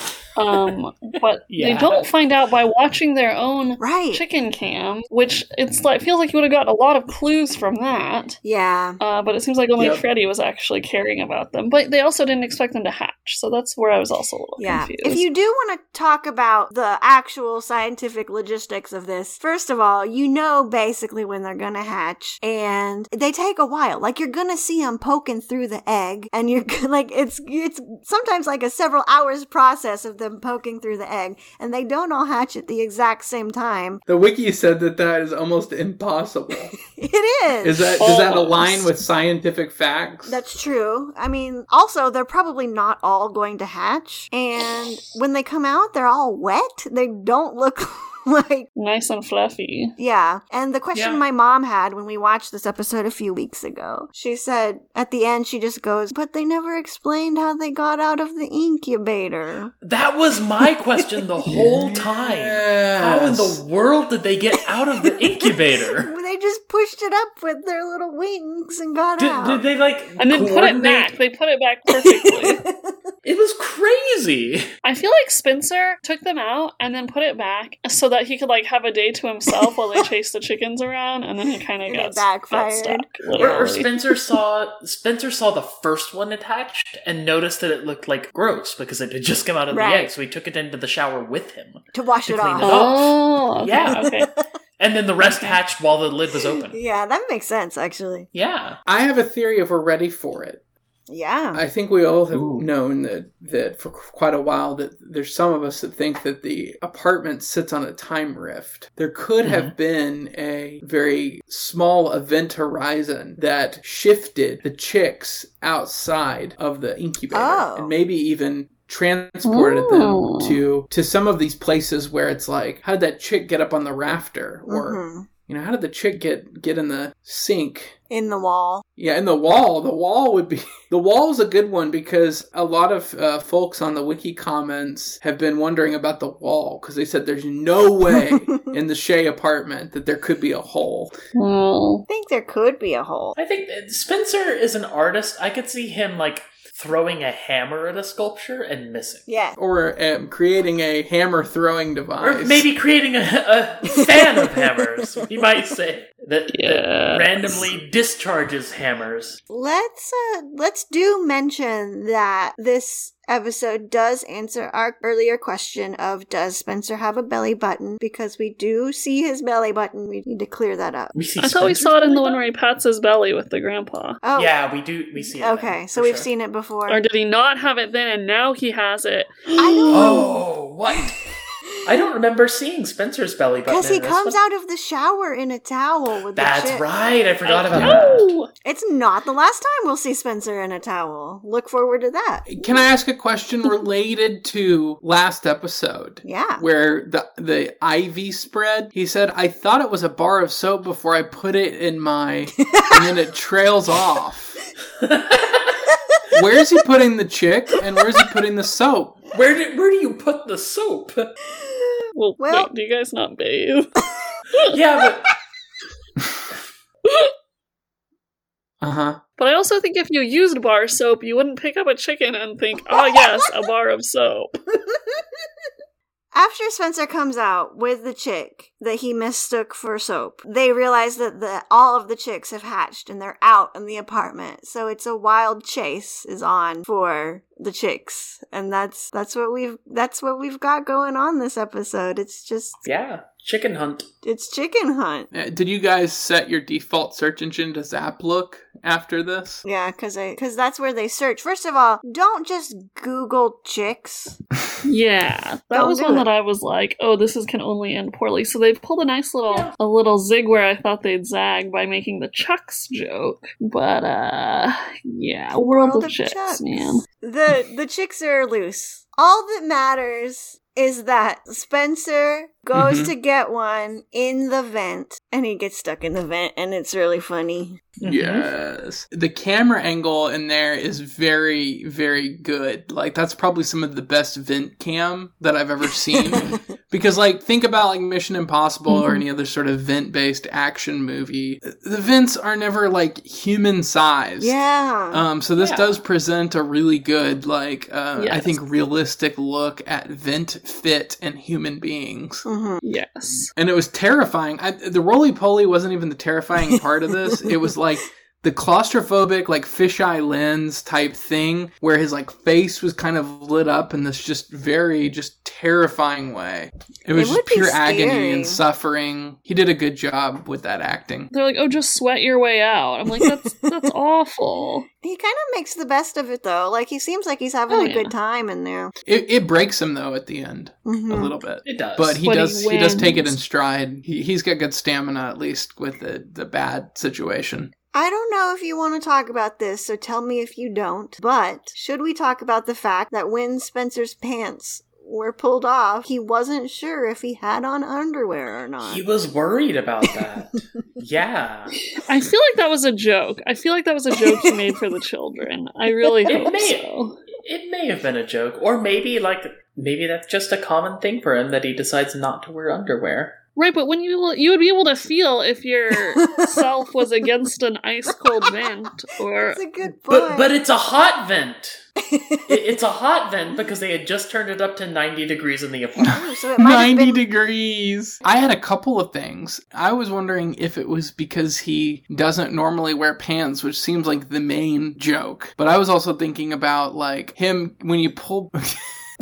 Um, but Yeah. they don't find out by watching their own right? chicken cam, which it's like feels like you would have gotten a lot of clues from that. yeah, Uh, but it seems like only Yep. Freddy was actually caring about them. But they also didn't expect them to hatch, so that's where I was also a little yeah. confused. If you do want to talk about the actual scientific logistics of this, first of all, you know basically when they're gonna hatch, and they take a while. Like you're gonna see them poking through the egg, and you're g- like, it's it's sometimes like a several hours process of them poking through the egg, and they don't all hatch at the exact same time. The wiki said that that is almost impossible. It is. Is that does that Almost. align with scientific facts? That's true. I mean, also, they're probably not all going to hatch. And when they come out, they're all wet. They don't look like. nice and fluffy. Yeah. And the question Yeah. my mom had when we watched this episode a few weeks ago, she said at the end, she just goes, But they never explained how they got out of the incubator. That was my question the whole time. How in Yes. the world did they get out of the incubator? They just pushed it up with their little wings and got Did, out. did they like And then put it coordinate? back. They put it back perfectly. It was crazy. I feel like Spencer took them out and then put it back so that he could like have a day to himself while they chased the chickens around, and then he kind of And it got, backfired. got stuck. Or, or literally. Spencer saw Spencer saw the first one attached and noticed that it looked like gross because it had just come out of Right. the egg, so he took it into the shower with him. to wash To it clean off. it up. Oh, okay, Yeah. okay. And then the rest hatched while the lid was open. Yeah, that makes sense, actually. Yeah. I have a theory if we're ready for it. Yeah. I think we all have Ooh. known that that for quite a while that there's some of us that think that the apartment sits on a time rift. There could have been a very small event horizon that shifted the chicks outside of the incubator Oh. and maybe even transported Ooh. them to to some of these places where it's like how did that chick get up on the rafter or Mhm. You know, how did the chick get get in the sink? in the wall. Yeah, and the wall. The wall would be the wall's a good one because a lot of uh, folks on the wiki comments have been wondering about the wall because they said there's no way in the Shea apartment that there could be a hole. Oh. I think there could be a hole. I think that Spencer is an artist. I could see him like throwing a hammer at a sculpture and missing. Yeah. or um, creating a hammer throwing Or device. maybe creating a, a fan of hammers, we might say. That, that Yes. randomly discharges hammers. Let's uh let's do mention that this episode does answer our earlier question of does Spencer have a belly button because we do see his belly button. We need to clear that up. We see I thought we Spencer's saw it in the belly one where he pats his belly with the grandpa. Oh. Yeah, we do. We see it. then, Okay, for so we've sure. seen it before. Or did he not have it then and now he has it? Oh, what? I don't remember seeing Spencer's belly button. Because he in this comes one. out of the shower in a towel with the That's chip. right. I forgot about that. No! It's not the last time we'll see Spencer in a towel. Look forward to that. Can I ask a question related to last episode? Yeah. Where the the ivy spread, he said, "I thought it was a bar of soap before I put it in my, and then it trails off." where is he putting the chick, and where is he putting the soap? Where do, where do you put the soap? Well, Well- wait, do you guys not bathe? yeah, Uh huh. But I also think if you used bar soap, you wouldn't pick up a chicken and think, oh, yes, a bar of soap. After Spencer comes out with the chick that he mistook for soap, they realize that the, all of the chicks have hatched and they're out in the apartment. So it's a wild chase is on for the chicks, and that's that's what we've that's what we've got going on this episode. It's just but yeah, chicken hunt. it's chicken hunt. Uh, Did you guys set your default search engine to Zap Look after this? Yeah, because because that's where they search. First of all, don't just Google chicks. Yeah. That Don't was do one it. that I was like, oh, this is can only end poorly. So they pulled a nice little a little zig where I thought they'd zag by making the Chucks joke. But uh yeah, world, of, chicks, man. The the chicks are loose. All that matters is that Spencer goes Mm-hmm. Mhm. to get one in the vent and he gets stuck in the vent and it's really funny. Mm-hmm. Yes. The camera angle in there is very, very good. Like that's probably some of the best vent cam that I've ever seen. because like think about like Mission Impossible or any other sort of vent based action movie. The vents are never like human sized. yeah. uh, Um, so this Yeah. does present a really good, like, uh, I Yes. think, realistic look at vent fit and human beings. Mhm. Yes. and it was terrifying. I, the roly poly wasn't even the terrifying part of this. it was like the claustrophobic, like fisheye lens type thing, where his like face was kind of lit up in this just very just terrifying way. It was It would just be pure agony scary. and suffering. He did a good job with that acting. They're like, oh, just sweat your way out. I'm like, that's that's awful. He kind of makes the best of it though. Like he seems like he's having Oh, a yeah. good time in there. It, it breaks him though at the end a Mhm. little bit. It does. But he But he does he, does take it in wins. stride. He, he's got good stamina at least with the, the bad situation. I don't know if you want to talk about this, so tell me if you don't. But should we talk about the fact that when Spencer's pants were pulled off, he wasn't sure if he had on underwear or not? he was worried about that. yeah, I feel like that was a joke. I feel like that was a joke he made for the children. I really It hope may- so. it may have been a joke, or maybe like maybe that's just a common thing for him that he decides not to wear underwear. Right, but when you you would be able to feel if your self was against an ice cold vent or That's a good But point. but it's a hot vent. It- it's a hot vent because they had just turned it up to ninety degrees in the apartment. Ooh, so it might have 90 been. degrees. I had a couple of things. I was wondering if it was because he doesn't normally wear pants, which seems like the main joke. But I was also thinking about like him when you pull